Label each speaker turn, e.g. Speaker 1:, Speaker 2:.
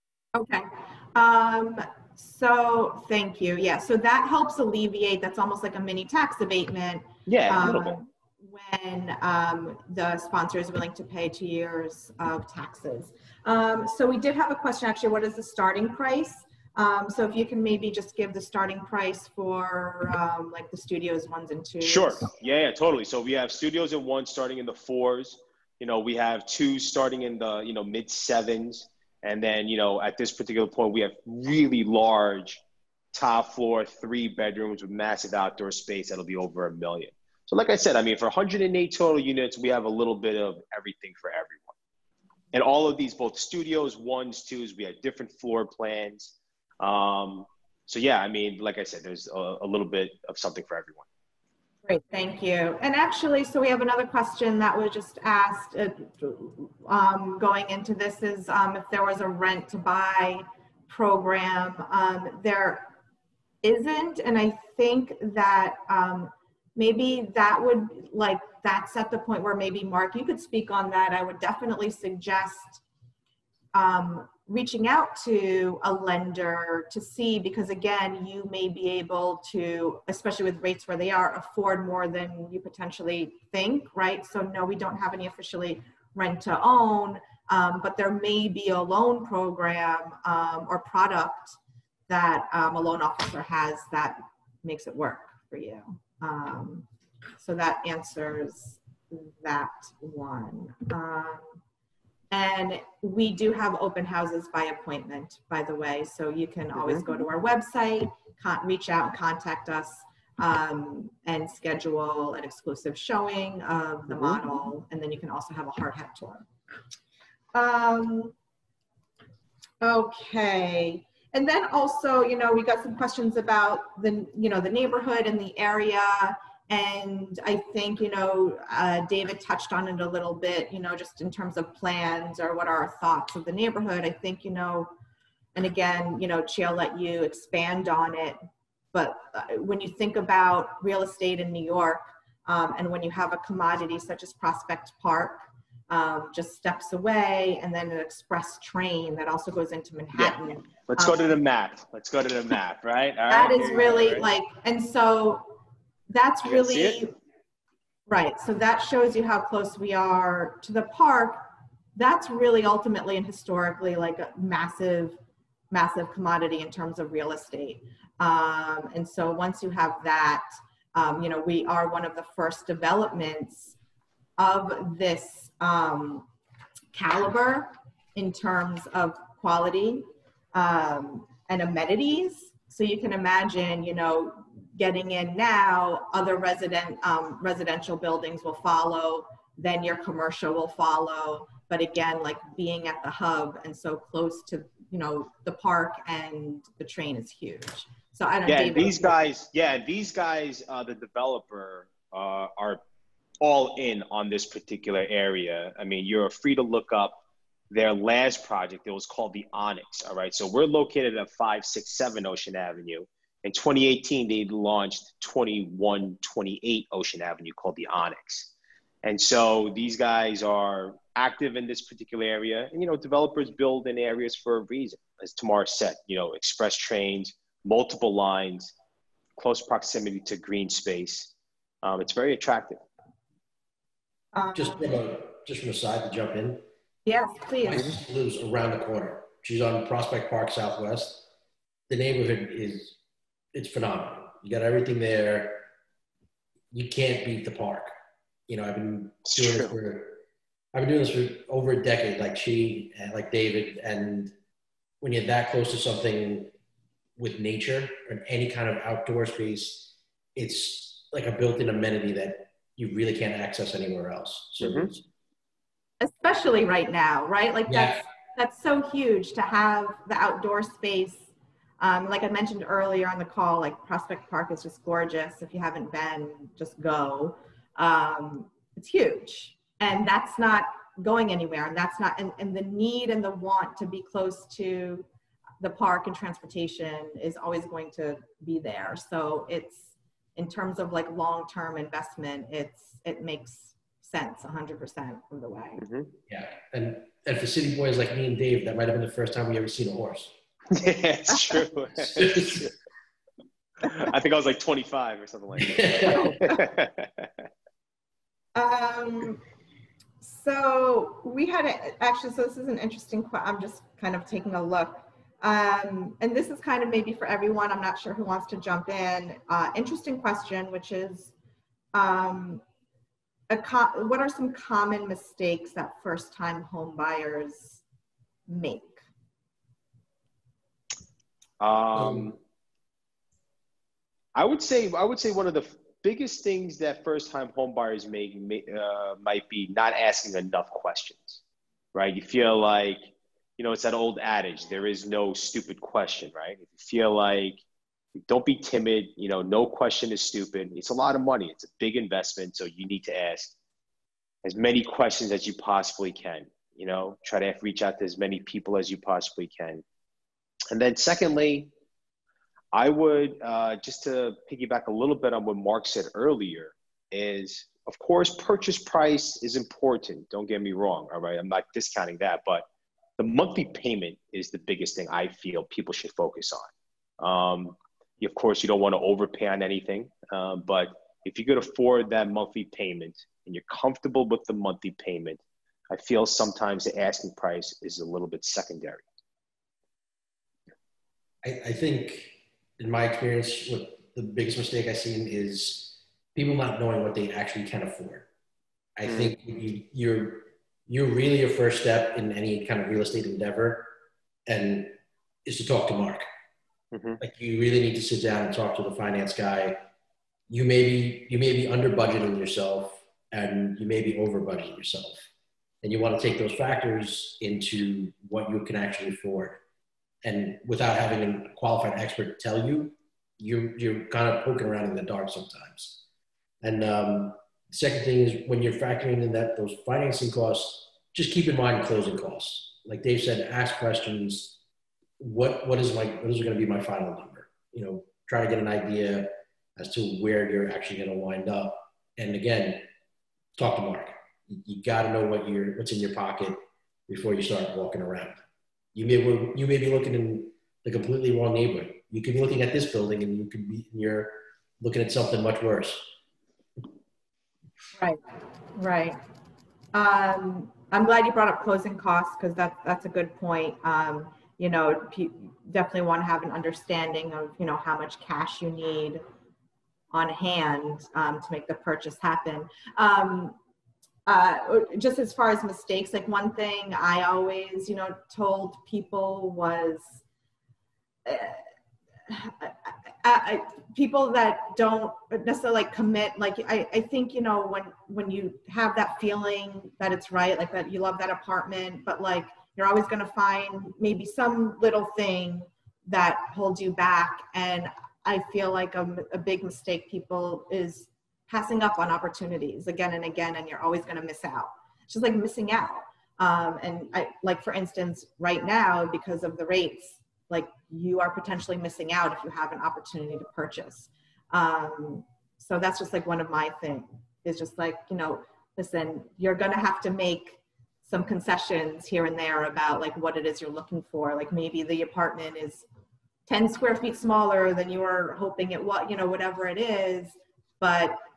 Speaker 1: Okay. Um, so thank you. Yeah. So that helps alleviate. That's almost like a mini tax abatement.
Speaker 2: Yeah. a little bit
Speaker 1: when um, the sponsor is willing to pay two years of taxes. Um, so we did have a question actually, what is the starting price? Um, so if you can maybe just give the starting price for um, like the studios ones and twos.
Speaker 2: Sure. Yeah, yeah, totally. So we have studios and one starting in the fours. You know, we have two starting in the, you know, mid sevens. And then, you know, at this particular point, we have really large top floor, three bedrooms with massive outdoor space that'll be over a million. So, like I said, I mean, for 108 total units, we have a little bit of everything for everyone. And all of these, both studios, ones, twos, we have different floor plans. Um, so, yeah, I mean, like I said, there's a, a little bit of something for everyone.
Speaker 1: Great, thank you. And actually, so we have another question that was just asked uh, um, going into this is um, if there was a rent to buy program. Um, there isn't, and I think that um, maybe that would like that's at the point where maybe mark you could speak on that i would definitely suggest um, reaching out to a lender to see because again you may be able to especially with rates where they are afford more than you potentially think right? So no we don't have any officially rent to own um, but there may be a loan program um, or product that um, a loan officer has that makes it work for you. Um, so that answers that one. Um, and we do have open houses by appointment, by the way. So you can always go to our website, reach out and contact us um, and schedule an exclusive showing of the
Speaker 2: Mhm.
Speaker 1: model. And then you can also have a hard hat tour. Um, okay. And then also, you know, we got some questions about the, you know, the neighborhood and the area. And I think, you know, uh, David touched on it a little bit, you know, just in terms of plans or what are our thoughts of the neighborhood. I think, you know, and again, you know, Chia let you expand on it. But uh, when you think about real estate in New York, um, and when you have a commodity such as Prospect Park, um, just steps away, and then an express train that also goes into Manhattan.
Speaker 2: Let's go to the map. Let's go to the map, right? All
Speaker 1: That
Speaker 2: right,
Speaker 1: is
Speaker 2: here we go,
Speaker 1: really
Speaker 2: right?
Speaker 1: like, and so that's
Speaker 2: I can see
Speaker 1: really, right, so that shows you how close we are to the park. That's really ultimately and historically like a massive, massive commodity in terms of real estate. Um, and so once you have that, um, you know, we are one of the first developments of this um, caliber in terms of quality um, and amenities. So you can imagine, you know, getting in now, other resident um, residential buildings will follow. Then your commercial will follow. But again, like being at the hub and so close to, you know, the park and the train is huge. So I don't.
Speaker 2: Yeah,
Speaker 1: David,
Speaker 2: these guys. Yeah, these guys. Uh, the developer uh, are all in on this particular area. I mean, you're free to look up their last project. It was called the Onyx. All right, so we're located at five six seven Ocean Avenue. In 2018, they launched 2128 Ocean Avenue called the Onyx. And so these guys are active in this particular area. And, you know, developers build in areas for a reason. As Tamar said, you know, express trains, multiple lines, close proximity to green space. Um, it's very attractive.
Speaker 1: um,
Speaker 3: Just from a, just from a side to jump in,
Speaker 1: yes,
Speaker 3: my
Speaker 1: please.
Speaker 3: sister lives around the corner. She's on Prospect Park Southwest. The neighborhood is, it's phenomenal. You got everything there. You can't beat the park. You know, I've been
Speaker 2: It's
Speaker 3: doing this for, I've been doing this for over a decade, like she and like David. And when you're that close to something with nature or any kind of outdoor space, it's like a built-in amenity that you really can't access anywhere else. So
Speaker 2: Mhm.
Speaker 1: especially right now, right? Like
Speaker 3: Yeah.
Speaker 1: that's that's so huge to have the outdoor space. Um, like I mentioned earlier on the call, like Prospect Park is just gorgeous. If you haven't been, just go. Um, it's huge, and that's not going anywhere. And that's not and, and the need and the want to be close to the park and transportation is always going to be there. So it's in terms of like long-term investment, it's it makes sense 100% of the way.
Speaker 3: Yeah, and and for city boys like me and Dave, that might have been the first time we ever seen a horse.
Speaker 2: yeah, it's true. It's true. I think I was like 25 or something like that.
Speaker 1: Um, so we had a, actually, so this is an interesting, que- I'm just kind of taking a look. Um, and this is kind of maybe for everyone, I'm not sure who wants to jump in. Uh, interesting question, which is, um, a co- what are some common mistakes that first time home buyers make?
Speaker 2: Um, I would say I would say one of the biggest things that first time home buyers make may, uh, might be not asking enough questions, right? You feel like you know it's that old adage: there is no stupid question, right? If you feel like don't be timid, you know, no question is stupid. It's a lot of money. It's a big investment, so you need to ask as many questions as you possibly can. You know, try to reach out to as many people as you possibly can. And then, secondly, I would uh, just to piggyback a little bit on what Mark said earlier is, of course, purchase price is important. Don't get me wrong. All right, I'm not discounting that, but the monthly payment is the biggest thing I feel people should focus on. Um, of course, you don't want to overpay on anything, uh, but if you could afford that monthly payment and you're comfortable with the monthly payment, I feel sometimes the asking price is a little bit secondary.
Speaker 3: I, I think, in my experience, what the biggest mistake I've seen is people not knowing what they actually can afford. I mm. think you, you're you're really your first step in any kind of real estate endeavor, and is to talk to Mark. Mm-hmm. Like you really need to sit down and talk to the finance guy. You may be you may be under budgeting yourself, and you may be over budgeting yourself, and you want to take those factors into what you can actually afford. And without having a qualified expert tell you, you're you're kind of poking around in the dark sometimes. And um, second thing is when you're factoring in that those financing costs, just keep in mind closing costs. Like Dave said, ask questions. What what is my what is going to be my final number? You know, try to get an idea as to where you're actually going to wind up. And again, talk to Mark. You, you got to know what you're what's in your pocket before you start walking around. You may you may be looking in the completely wrong neighborhood. You could be looking at this building, and you could be you're looking at something much worse.
Speaker 1: Right, right. Um, I'm glad you brought up closing costs because that's that's a good point. Um, you know, definitely want to have an understanding of you know how much cash you need on hand um, to make the purchase happen. Um, uh, just as far as mistakes, like one thing I always you know told people was. Uh, I, people that don't necessarily like commit like I, I think you know when when you have that feeling that it's right like that you love that apartment but like you're always going to find maybe some little thing that holds you back and i feel like a, a big mistake people is passing up on opportunities again and again and you're always going to miss out it's just like missing out um, and I, like for instance right now because of the rates like you are potentially missing out if you have an opportunity to purchase. Um, so that's just like one of my things is just like, you know, listen, you're going to have to make some concessions here and there about like what it is you're looking for. Like maybe the apartment is 10 square feet smaller than you were hoping it was, you know, whatever it is. But